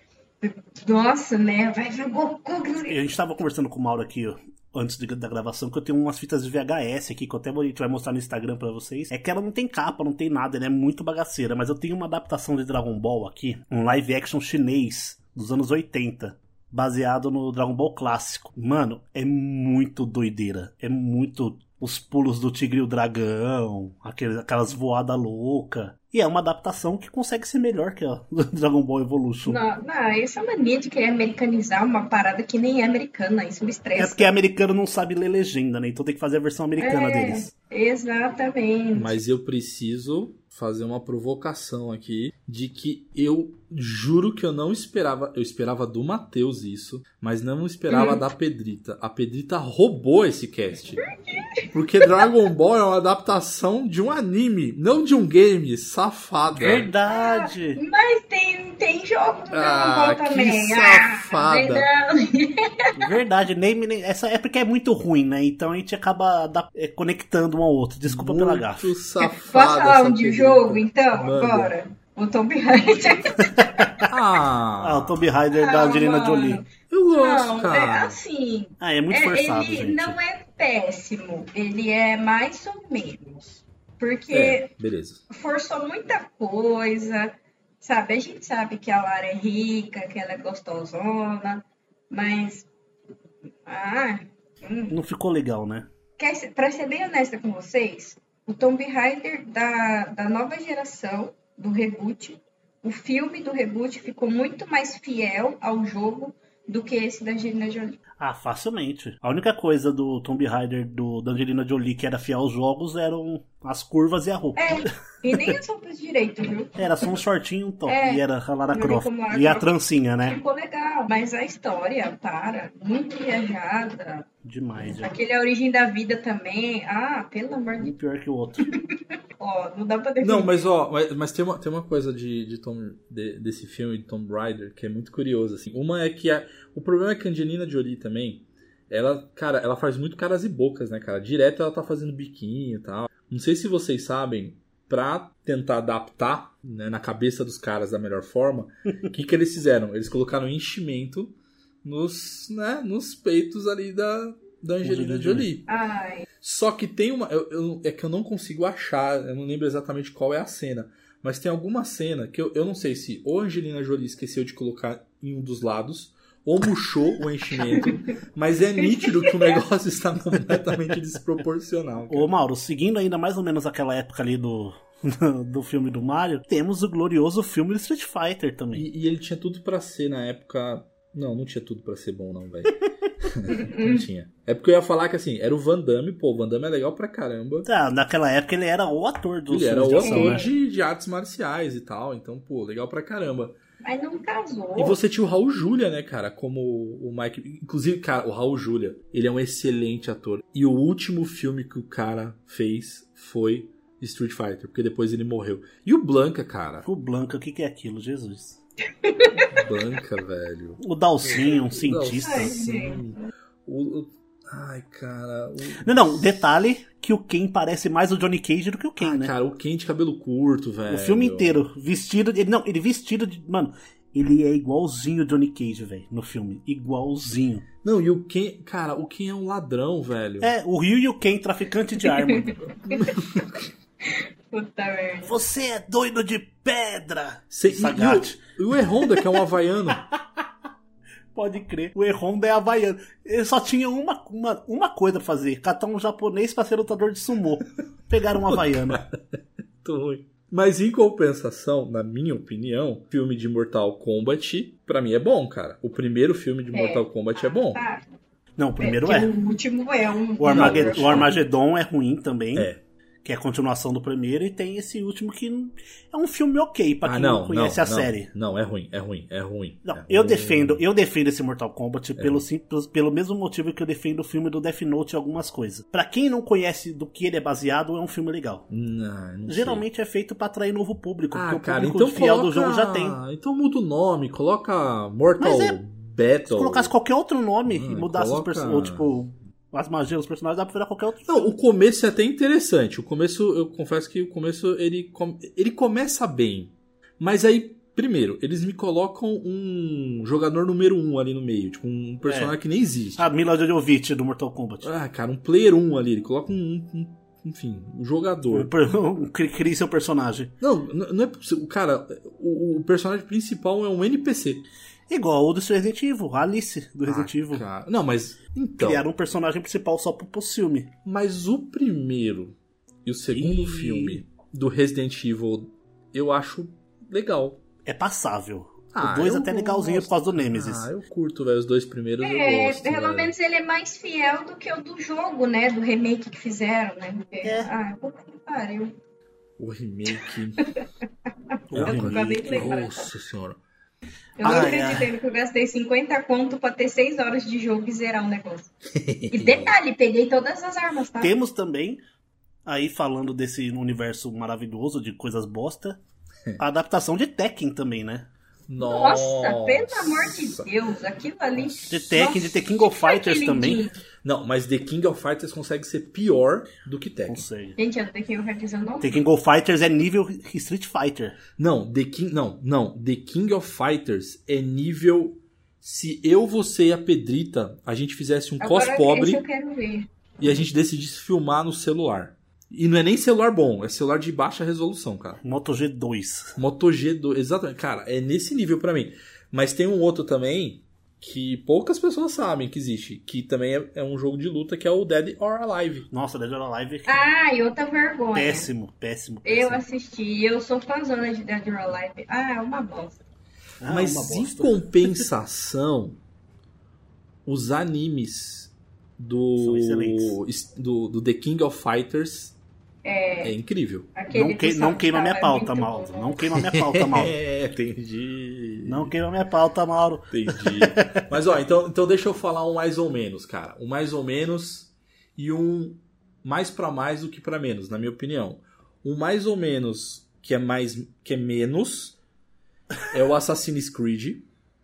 Nossa, né? Vai ver o Goku. que não sei o quê. A gente tava conversando com o Mauro aqui, ó, antes de- da gravação, que eu tenho umas fitas de VHS aqui, que eu até vou- a gente vai mostrar no Instagram pra vocês. É que ela não tem capa, não tem nada, ela é muito bagaceira, mas eu tenho uma adaptação de Dragon Ball aqui, um live action chinês dos anos 80. Baseado no Dragon Ball clássico. Mano, é muito doideira. É muito. Os pulos do tigre e o dragão. aquele- aquelas voadas louca. E é uma adaptação que consegue ser melhor que a do Dragon Ball Evolution. Não, não, essa mania de querer americanizar uma parada que nem é americana, isso me É estressa. porque americano não sabe ler legenda, né? Então tem que fazer a versão americana É. deles. Exatamente. Mas eu preciso fazer uma provocação aqui de que eu juro que eu não esperava. Eu esperava do Matheus isso, mas não esperava da Pedrita. A Pedrita roubou esse cast. Porque Dragon Ball é uma adaptação de um anime, não de um game, safada. É, Verdade! Mas tem, tem jogo do Ah, Dragon Ball que também. safada. Ah, não. Verdade, nem, nem- essa é porque é muito ruim, né? Então a gente acaba da- é, conectando um ao outro. Desculpa pela gafa. Muito safada. Posso falar essa um de Pedrita. jogo, então? Manda. Agora. O Tomb Raider. Ah, Ah, o Tomb Raider da Ah, Angelina mano. Jolie. eu gosto, Não, é cara. assim. Ah, é muito é- forçado, ele gente. não é péssimo. Ele é mais ou menos. Porque É, beleza. forçou muita coisa, sabe? A gente sabe que a Lara é rica, que ela é gostosona, mas. Ah, hum, Não ficou legal, né? Quer ser- Pra ser bem honesta com vocês, o Tomb Raider da, da nova geração, do reboot, o filme do reboot ficou muito mais fiel ao jogo do que esse da Angelina Jolie. Ah, facilmente. A única coisa do Tomb Raider do, da Angelina Jolie que era fiel aos jogos eram as curvas e a roupa. É, e nem as roupas direito, viu? Era só um shortinho e um top. É. E era a Lara Não Croft. era como Lara E a Croft. trancinha, É. né? Ficou legal, mas a história, para, muito viajada. Demais, gente. Aquele A Origem da Vida também, ah, pelo amor de Um pior que o outro. ó, não dá pra definir. Não, mas ó, mas, mas tem, uma, tem uma coisa de, de Tom, de- desse filme de Tomb Raider que é muito curiosa, assim. Uma é que a- o problema é que a Angelina Jolie também, ela, cara, ela faz muito caras e bocas, né, cara? Direto ela tá fazendo biquinho e tal. Não sei se vocês sabem, pra tentar adaptar né, na cabeça dos caras da melhor forma, o que que eles fizeram? Eles colocaram enchimento nos, né, nos peitos ali da, da Angelina Angelina Jolie. Ai, Só que tem uma. eu- eu- é que eu não consigo achar, eu não lembro exatamente qual é a cena. Mas tem alguma cena que eu, eu não sei se ou a Angelina Jolie esqueceu de colocar em um dos lados, ou murchou o enchimento, mas é nítido que o negócio está completamente desproporcional. cara. Ô Mauro, seguindo ainda mais ou menos aquela época ali do, do filme do Mario, temos o glorioso filme do Street Fighter também. E, e ele tinha tudo pra ser na época. Não, não tinha tudo pra ser bom, não, velho. não tinha. É porque eu ia falar que assim, era o Van Damme, pô, o Van Damme é legal pra caramba. Ah, naquela época ele era o ator do Ele era o ator né? de, de artes marciais e tal, então, pô, legal pra caramba. mas não casou. E você tinha o Raul Júlia, né, cara? Como o Mike. Inclusive, cara, o Raul Júlia, ele é um excelente ator. E o último filme que o cara fez foi Street Fighter, porque depois ele morreu. E o Blanca, cara. O Blanca, o que, que é aquilo, Jesus? Blanca, velho. O Dalcinho, É, um cientista. Ai, Sim. O, o- Ai, cara. o- Não, não, detalhe que o Ken parece mais o Johnny Cage do que o Ken, né? Ah, Cara, o Ken de cabelo curto, velho. o filme inteiro, vestido. Ele, não, ele vestido de. Mano, ele é igualzinho o Johnny Cage, velho, no filme. Igualzinho. Não, e o Ken. Cara, o Ken é um ladrão, velho. É, o Ryu e o Ken, traficante de arma. Puta merda. Você é doido de pedra! Cê- e- Sagat. E, o, e o Erronda, que é um havaiano. Pode crer. O Erronda é havaiano. Ele só tinha uma, uma, uma coisa pra fazer: catar um japonês pra ser lutador de sumô. Pegaram um havaiano. Muito ruim. Mas em compensação, na minha opinião, filme de Mortal Kombat, pra mim é bom, cara. O primeiro filme de É. Mortal Kombat é bom. Tá. Não, o primeiro porque é. O último é um. O, Armaged- o Armagedon é ruim também. É. Que é a continuação do primeiro. E tem esse último que é um filme ok pra ah, quem não, não conhece não, a não, série. Não, é ruim, é ruim, é ruim. Não, É eu ruim. defendo, eu defendo esse Mortal Kombat pelo simples, pelo mesmo motivo que eu defendo o filme do Death Note e algumas coisas. Pra quem não conhece do que ele é baseado, é um filme legal. Não, não sei. Geralmente é feito pra atrair novo público, Ah, porque o cara, público então fiel coloca... do jogo já tem. Então muda o nome, coloca Mortal Mas é- Se Battle. colocasse qualquer outro nome e Ah, mudasse os coloca- personagens, tipo, as magias, os personagens, dá pra virar qualquer outro. Não, o começo é até interessante. O começo, eu confesso que o começo ele, com- ele começa bem. Mas aí, primeiro, eles me colocam um jogador número um ali no meio, tipo, um É. personagem que nem existe. A Ah, Mila Jovovich do Mortal Kombat. Ah, cara, um player um ali, ele coloca um. um- enfim, um jogador. É. Crie seu personagem. Não, n- não é possível. Cara, o, o personagem principal é um NPC. Igual o do Resident Evil, a Alice do Resident Evil. Ah, cara. Não, mas. Então. Criaram um personagem principal só pro, pro filme. Mas o primeiro e o segundo Ih. filme do Resident Evil, eu acho legal. É passável. Ah, o 2 eu até é legalzinho gosto. por causa do Nemesis. Ah, eu curto, velho. Os dois primeiros eu É, gosto. pelo né? velho. menos ele é mais fiel do que o do jogo, né? Do remake que fizeram, né? Porque, É. Ah, puta que pariu. O remake. Eu o É, acabei de remake. lembrar. Nossa senhora. Eu não Ah, é. acreditei no que eu gastei 50 conto pra ter 6 horas de jogo e zerar o negócio. E detalhe, peguei todas as armas, tá? Temos também, aí falando desse universo maravilhoso de coisas bosta, a adaptação de Tekken também, né? Nossa, Nossa, pelo amor de Deus, aquilo ali. De Tekken, de The King of Nossa, Fighters aquele também. de- Não, mas The King of Fighters consegue ser pior do que Tekken. Consegue. Gente, é eu The King of Fighters eu não. The King of Fighters é nível Street Fighter. Não, The King. Não, não. The King of Fighters é nível. Se eu, você e a Pedrita, a gente fizesse um Agora, cos pobre esse eu quero ver. e a gente decidisse filmar no celular. E não é nem celular bom, é celular de baixa resolução, cara. Moto G2. Moto G2, exatamente. Cara, é nesse nível pra mim. Mas tem um outro também que poucas pessoas sabem que existe, que também é, é um jogo de luta, que é o Dead or Alive. Nossa, Dead or Alive. Ah, e outra vergonha. é Péssimo, péssimo, péssimo. Eu assisti, e eu sou fãzona de Dead or Alive. Ah, é uma bosta. Ah, Mas uma em bosta. compensação, os animes São do, excelentes. do, do The King of Fighters é, incrível. Aquele Não, que- do não queima minha Salvatore é pauta, muito Mauro. bom. Não queima minha pauta, Mauro. É, entendi. Não queima minha pauta, Mauro. Entendi. Mas ó, então, então deixa eu falar um mais ou menos, cara. Um mais ou menos e um mais pra mais do que pra menos, na minha opinião. O mais ou menos que é mais que é menos é o Assassin's Creed.